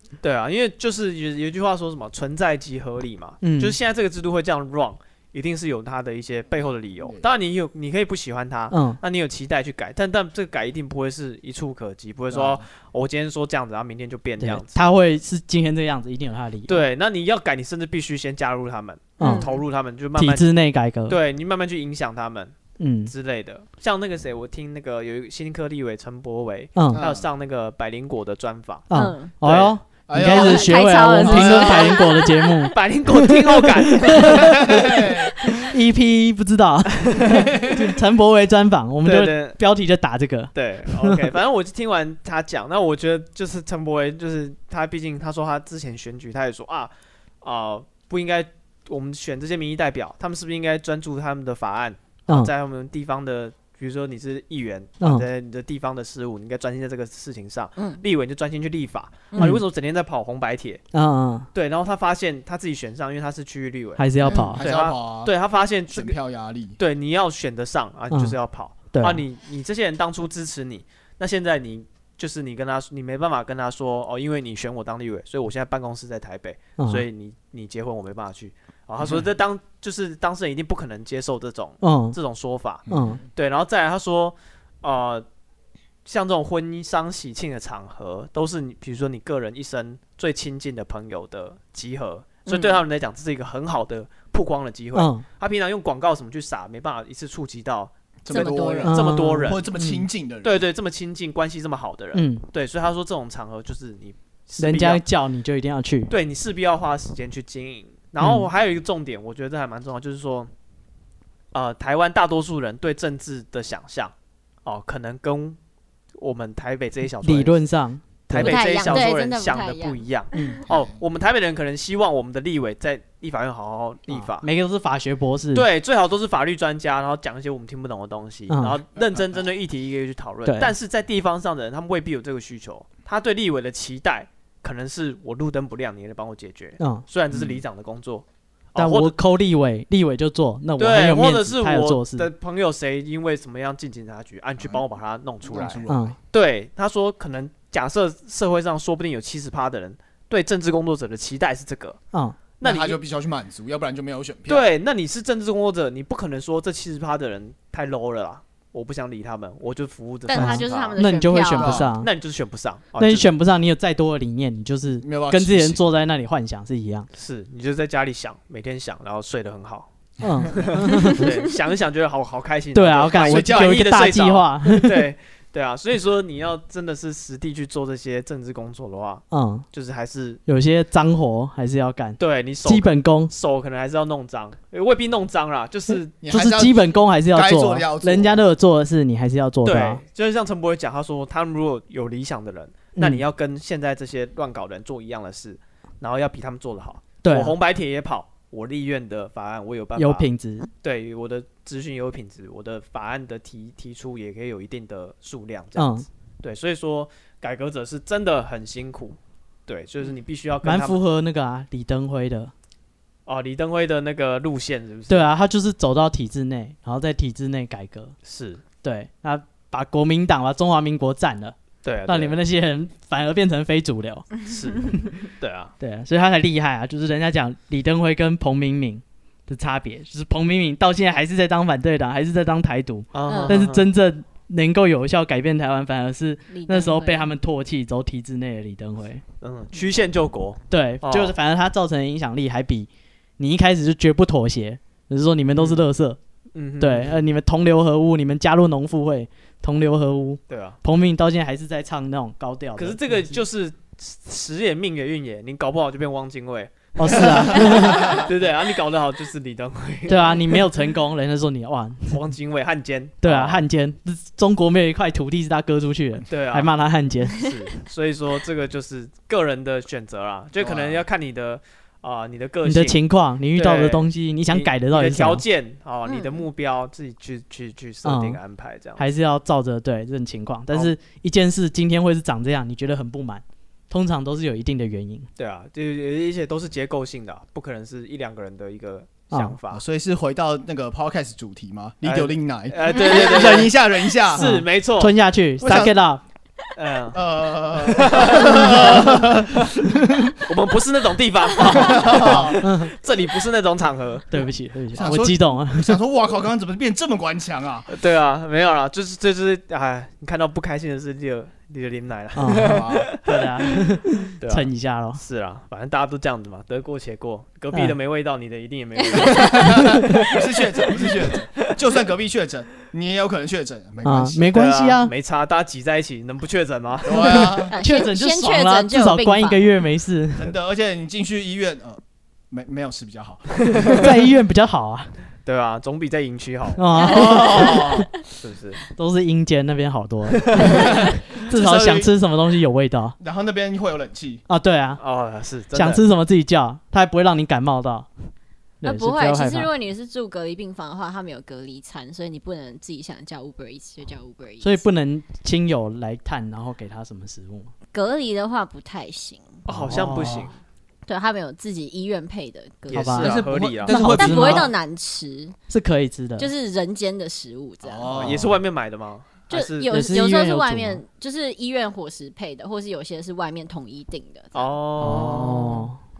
对啊，因为就是有有一句话说什么“存在即合理”嘛，嗯就是现在这个制度会这样 run，一定是有它的一些背后的理由对。当然，你有你可以不喜欢它，嗯，那你有期待去改，但但这个改一定不会是一触可及，不会说、哦我今天说这样子，然后明天就变这啊对样，子。他会是今天这个样子，一定有他的理由。，啊对，那你要改，你甚至必须先加入他们，嗯，投入他们，就慢体慢制内改革，，对你慢慢去影响他们。嗯之类的。像那个谁，我听那个有一个新科立委陈柏维，嗯还有上那个百灵果的专访。 嗯，嗯，哦哟，哎你呦开始学会开了窍我了们是不评是论百灵果的 节目百灵果听后感， EP，E 不知 道，就陈柏维专 访，我们对就对标题就打这个，对，OK。反正 我就听完他讲，那我觉得就是陈柏维，就是他，毕竟他说他之前选举，他也说啊啊、不应该我们选这些民意代表，他们是不是应该专注他们的法案，嗯在他们地方的。比如说你是议员，嗯在你的地方的事务，你应该专心在这个事情上。嗯立委你就专心去立法，嗯啊，你为什么整天在跑红白帖？嗯嗯，对，然后他发现他自己选上，因为他是区域立委，还是要嗯跑还，是要跑啊？，对他发现这选个，票压力，对你要选得上啊，嗯你就是要跑、对啊，你你这些人当初支持你，那现在你就是你跟他说，你没办法跟他说哦，因为你选我当立委，所以我现在办公室在台北，嗯所以你你结婚我没办法去啊。他说这当就是当事人一定不可能接受这种嗯这种说法，嗯对，然后再来他说，呃。像这种婚丧喜庆的场合，都是你比如说你个人一生最亲近的朋友的集合，所以对他们来讲，这是一个很好的曝光的机会。嗯，他平常用广告什么去撒，没办法一次触及到这么这么多多人人嗯这么多人，或者这么亲近的人，对对，这么亲近、关系这么好的人，嗯，对，所以他说这种场合就是你势必人家要叫你就一定要去，对你势必要花时间去经营。然嗯后还有一个重点，我觉得这还蛮重要，就是说，呃，台湾大多数人对政治的想象哦，可能跟我们台北这一小撮人理论上，台北这一小不太一样撮对人真的不想太的一样不一样。嗯，哦，我们台北人可能希望我们的立委在立法院好好立啊法，每个都是法学博士，对，最好都是法律专家，然后讲一些我们听不懂的东西，嗯然后认 真针对议题一个一个去讨论对。但是在地方上的人，他们未必有这个需求，他对立委的期待可能是我路灯不亮，你也得帮我解决。嗯，虽然这是里长的工作，哦但啊或我者扣立委，立委就做，那我很对，有或面者子，是他有做我事，的朋友谁因为什么样进警察局，啊，你去帮我把他弄出来。嗯，对，他说可能假设社会上说不定有七十趴的人对政治工作者的期待是这个，嗯，那那你他就必须要去满足，要不然就没有选票。对，那你是政治工作者，你不可能说这七十趴的人太 low 了啦，我不想理他们，我就服务这。但他就是他们的那你就会选选不票啊上，那你就是选不上，哦那你就是哦选不上，你有再多的理念，你就是没有办法跟执之前行坐在那里幻想是一 样。是你就在家里想，每天想，然后睡得很 好，嗯，对，想一想觉得好好开心。对啊，然后我感就我睡觉有一意个地大睡计着，划。 对对啊，所以说你要真的是实地去做这些政治工作的话，嗯，就是还是有些脏活还是要干，对你手基本功手可能还是要弄脏，呃未必弄脏啦，就是你就还是要基本功还是要该做做啊的要，做人家都有做的事，你还是要做的对啊。，就是像陈博伟讲，他说他们如果有理想的人，那嗯你要跟现在这些乱搞的人做一样的事，然后要比他们做得好。对我啊红白铁也跑，我立院的法案我有办法，有品质，对我的咨询也有品质，我的法案的提提出也可以有一定的数量这样嗯子。，对，所以说改革者是真的很辛苦，对，就是你必须要跟蛮他们符合那个啊李登辉的。哦李登辉的那个路线是不是？对，啊，他就是走到体制内，然后在体制内改革。是，对，那把国民党把中华民国占了，对啊，对让你啊们那些人反而变成非主流。嗯是，对 啊，对啊，所以他才厉害啊！就是人家讲李登辉跟彭明敏的差别，就是彭明敏到现在还是在当反对党，还是在当台独，嗯啊但是真正能够有效改变台湾，反而是李那时候登辉被他们唾弃、走体制内的李登辉。嗯曲线救国，对，哦就是反正他造成的影响力还比你一开始就绝不妥协，只是说你们都是垃圾，嗯哼，对，呃，你们同流合污，你们加入农妇会，同流合污。对啊。彭明敏到现在还是在唱那种高调的可东西，是这个就是时也命也运也，你搞不好就变汪精卫，哦是啊， 对不对？然后你搞得好就是李登辉、对啊，你没有成功，人家说你哇，汪精卫、汉奸，对啊，哦汉奸，不是中国没有一块土地是他割出去的，对啊，还骂他汉奸。是。所以说这个就是个人的选择啦，就可能要看你的啊、你的个你的性。情况，你遇到的对东西，你想改的的到底你是什条么，嗯件哦，你的嗯目标自己去去去设定安排这样。还是要照着对这种情况。但哦是一件事今天会是长这样，你觉得很不满，通常都是有一定的原因。对啊，就是而且都是结构性的啊、不可能是一两个人的一个哦想法啊，。所以是回到那个 podcast 主题吗？你哎丢令奶，呃，对对对对忍一下，忍一下。啊是没错。吞下去我想，suck it up，嗯，呃， 我们不是那种地方， 这里不是那种场合。对不起，对不起，想我说激动 啊。我想说，哇靠，刚刚怎么变这么顽强啊？对啊，没有啦，就是这就是哎，你看到不开心的事你就你就淋奶了，啊，对啊， 对啊撑，一下咯。是啊，反正大家都这样子嘛，得过且过，隔壁的嗯没味道，你的一定也没味道，不是确诊，不是确诊，就算隔壁确诊，你也有可能确诊，没啊关，系。没对关系啊，啊，没差，大家挤在一起能不确诊吗？对啊，呃确先诊就先爽确了，诊就至有少病关一房个月没事， 真的，而且你进去医院，呃，没没有事比较好。 在医院比较好啊。对啊，总比在营区 好， 啊，哦，是不是？都是阴间那边好多，啊至少想吃什么东西有味道然后那边会有冷气，啊。对啊，哦，是真的想吃什么自己叫，他还不会让你感冒到。对是呃，不要会。害其实怕如果你是住隔离病房的话，他们有隔离餐，所以你不能自己想叫 Uber 一起就叫 Uber 一起。所以不能亲友来探，然后给他什么食物。隔离的话不太行。哦好像不行，对他们有自己医院配的隔离也是好吧啊但是不合会理啊，但是会但吃不会吗到难吃，是可以吃的，就是人间的食物这样。哦哦也是外面买的吗？就还是有也是有医时候院是有外煮面吗就是医院伙食配的，或是有些是外面统一订的。哦哦，